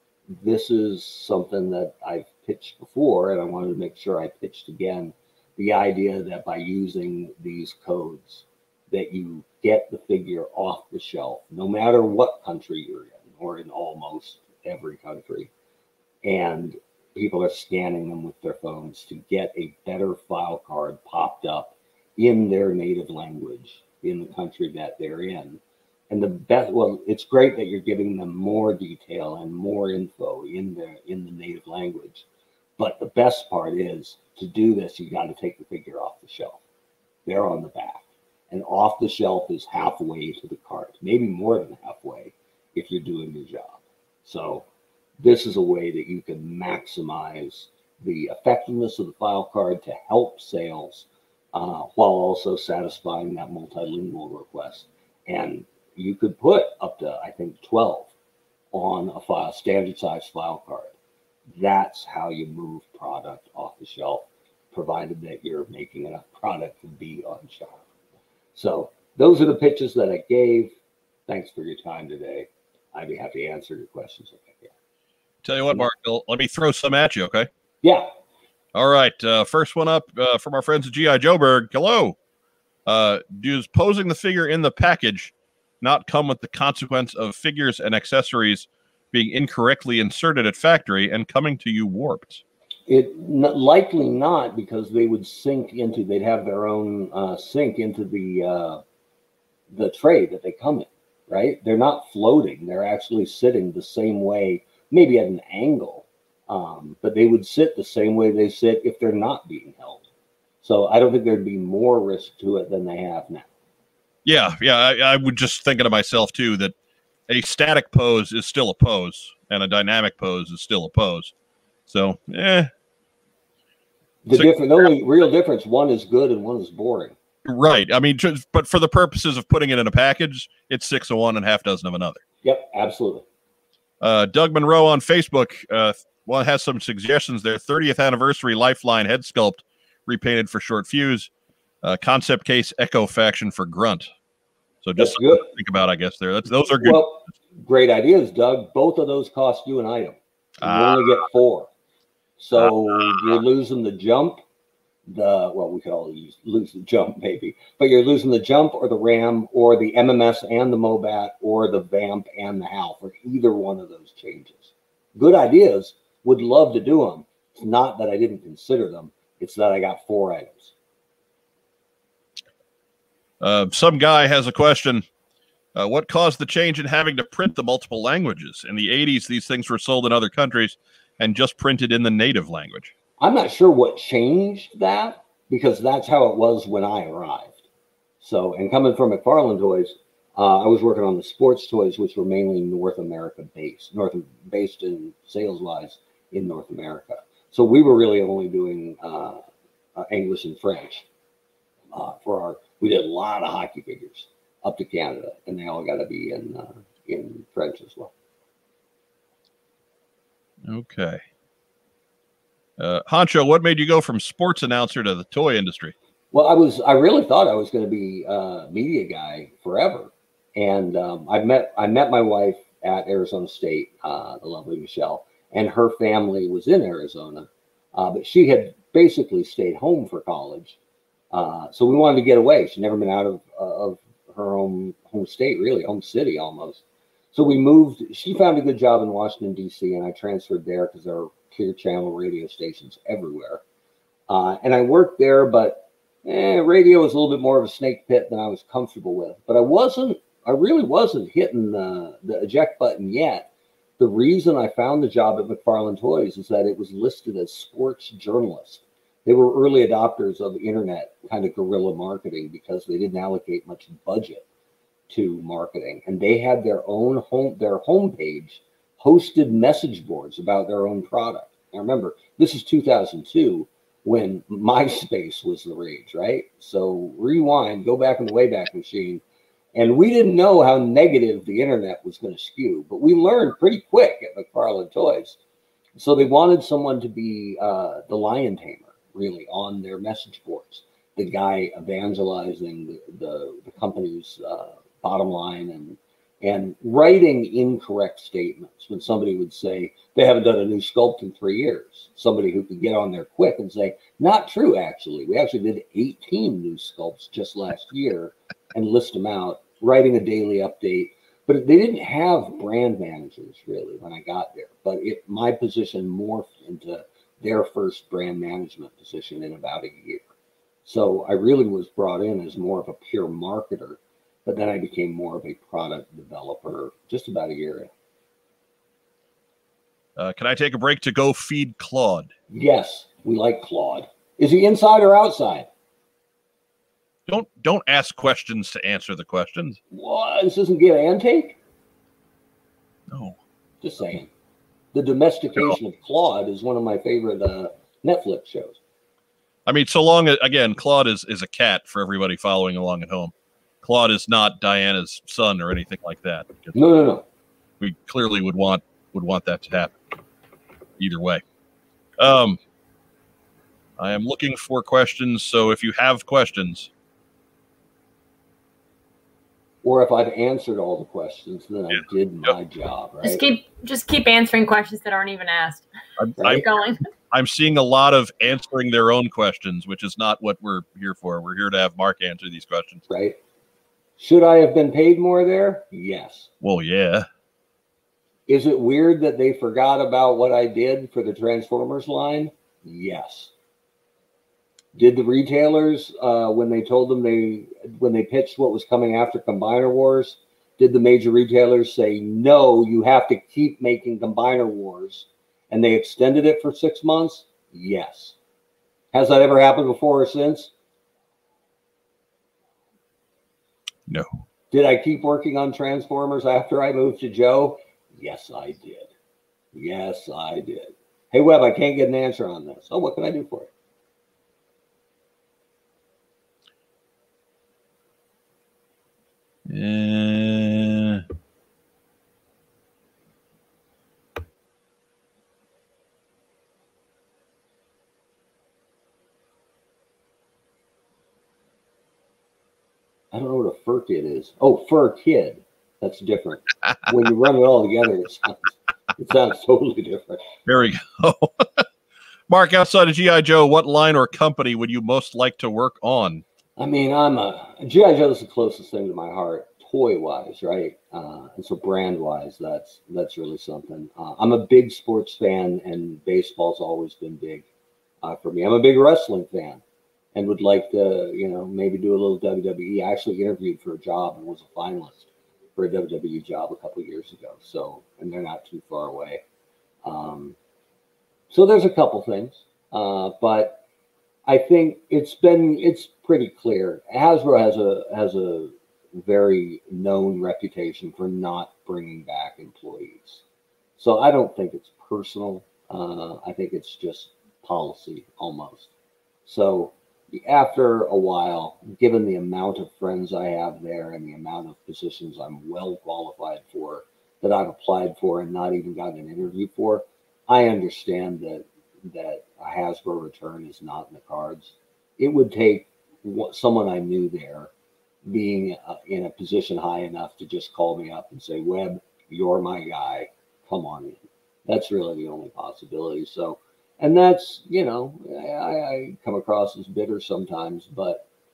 this is something that I've pitched before, and I wanted to make sure I pitched again the idea that by using these codes, that you get the figure off the shelf, no matter what country you're in, or in almost every country. And people are scanning them with their phones to get a better file card popped up in their native language in the country that they're in. And the best well it's great that you're giving them more detail and more info in the in the native language. But the best part is to do this you got to take the figure off the shelf. They're on the back and off the shelf is halfway to the cart maybe more than halfway if you're doing your job so this is a way that you can maximize the effectiveness of the file card to help sales uh, while also satisfying that multilingual request and you could put up to I think 12 on a file standard size file card. That's how you move product off the shelf, provided that you're making enough product to be on shelf. So those are the pitches that I gave. Thanks for your time today. I'd be happy to answer your questions if I can. Tell you what, Mark, let me throw some at you, okay? Yeah. All right. Uh, first one up uh, from our friends at GI Joburg. Hello. Uh, does posing the figure in the package not come with the consequence of figures and accessories being incorrectly inserted at factory and coming to you warped? It likely not because they would sink into. They'd have their own uh, sink into the uh, the tray that they come in. Right? They're not floating. They're actually sitting the same way, maybe at an angle, um, but they would sit the same way they sit if they're not being held. So I don't think there'd be more risk to it than they have now. Yeah, yeah. I, I would just thinking to myself too that a static pose is still a pose, and a dynamic pose is still a pose. So, eh. The so, different, only real difference, one is good and one is boring. Right. I mean, just, but for the purposes of putting it in a package, it's six of one and half dozen of another. Yep, absolutely. Uh, Doug Monroe on Facebook, uh, well, has some suggestions there. 30th anniversary Lifeline head sculpt repainted for Short Fuse uh, concept case Echo faction for Grunt. So just think about, I guess there. That's those are good. Well, great ideas, Doug. Both of those cost you an item. You only get four, so uh, you're losing the jump. The well, we could all use, lose the jump maybe, but you're losing the jump or the ram or the MMS and the Mobat or the Vamp and the HAL for either one of those changes. Good ideas. Would love to do them. It's not that I didn't consider them. It's that I got four items. Uh, some guy has a question. Uh, what caused the change in having to print the multiple languages? In the 80s, these things were sold in other countries and just printed in the native language. I'm not sure what changed that. because that's how it was when I arrived. So, and coming from McFarlane Toys, uh, I was working on the sports toys, which were mainly North America based, North based in sales wise in North America. So we were really only doing uh, uh, English and French uh, for our. We did a lot of hockey figures up to Canada, and they all got to be in uh, in French as well. Okay. Uh, Honcho, what made you go from sports announcer to the toy industry? Well, I was I really thought I was going to be a media guy forever, and um, I met I met my wife at Arizona State, uh, the lovely Michelle, and her family was in Arizona, uh, but she had basically stayed home for college, uh, so we wanted to get away. She'd never been out of of her home home state, really home city almost. So we moved. She found a good job in Washington D.C., and I transferred there because there are clear channel radio stations everywhere. Uh, and I worked there, but eh, radio was a little bit more of a snake pit than I was comfortable with. But I wasn't. I really wasn't hitting the the eject button yet. The reason I found the job at McFarlane Toys is that it was listed as sports journalist. They were early adopters of internet kind of guerrilla marketing because they didn't allocate much budget to marketing, and they had their own home their homepage hosted message boards about their own product. Now remember, this is 2002 when MySpace was the rage, right? So rewind, go back in the Wayback Machine, and we didn't know how negative the internet was going to skew, but we learned pretty quick at McFarlane Toys. So they wanted someone to be uh, the lion tamer, really, on their message boards. The guy evangelizing the the, the company's uh, bottom line and and writing incorrect statements when somebody would say they haven't done a new sculpt in three years. Somebody who could get on there quick and say, not true, actually. We actually did 18 new sculpts just last year and list them out, writing a daily update. But they didn't have brand managers really when I got there. But it, my position morphed into their first brand management position in about a year. So I really was brought in as more of a pure marketer but then I became more of a product developer just about a year in. Uh, can I take a break to go feed Claude? Yes, we like Claude. Is he inside or outside? Don't don't ask questions to answer the questions. What? This isn't give and take? No. Just saying. The domestication of Claude is one of my favorite uh, Netflix shows. I mean, so long as again, Claude is is a cat for everybody following along at home. Claude is not Diana's son or anything like that. No, no, no. We clearly would want would want that to happen. Either way. Um I am looking for questions, so if you have questions, Or if I've answered all the questions, then I did my job, right? Just keep just keep answering questions that aren't even asked. I'm, I'm, Keep going. I'm seeing a lot of answering their own questions, which is not what we're here for. We're here to have Mark answer these questions. right? Should I have been paid more there? Yes. Well, yeah. Is it weird that they forgot about what I did for the Transformers line? Yes. Did the retailers, uh, when they told them they, when they pitched what was coming after Combiner Wars, did the major retailers say, no, you have to keep making Combiner Wars? And they extended it for six months? Yes. Has that ever happened before or since? No. Did I keep working on Transformers after I moved to Joe? Yes, I did. Yes, I did. Hey, Webb, I can't get an answer on this. Oh, what can I do for you? Uh, I don't know what a fur kid is. Oh, fur kid. That's different. when you run it all together, it sounds, it sounds totally different. there we go. Mark, outside of GI Joe, what line or company would you most like to work on? I mean, I'm a GI Joe is the closest thing to my heart, toy wise, right? Uh, and so brand wise, that's that's really something. Uh, I'm a big sports fan, and baseball's always been big uh, for me. I'm a big wrestling fan, and would like to, you know, maybe do a little WWE. I actually interviewed for a job and was a finalist for a WWE job a couple years ago. So, and they're not too far away. Um, so there's a couple things, uh, but I think it's been it's pretty clear. Hasbro has a has a very known reputation for not bringing back employees. So I don't think it's personal. Uh, I think it's just policy almost. So after a while, given the amount of friends I have there and the amount of positions I'm well qualified for that I've applied for and not even gotten an interview for, I understand that that a Hasbro return is not in the cards. It would take someone I knew there being uh, in a position high enough to just call me up and say, Webb, you're my guy. Come on in. That's really the only possibility. So, and that's, you know, I, I come across as bitter sometimes, but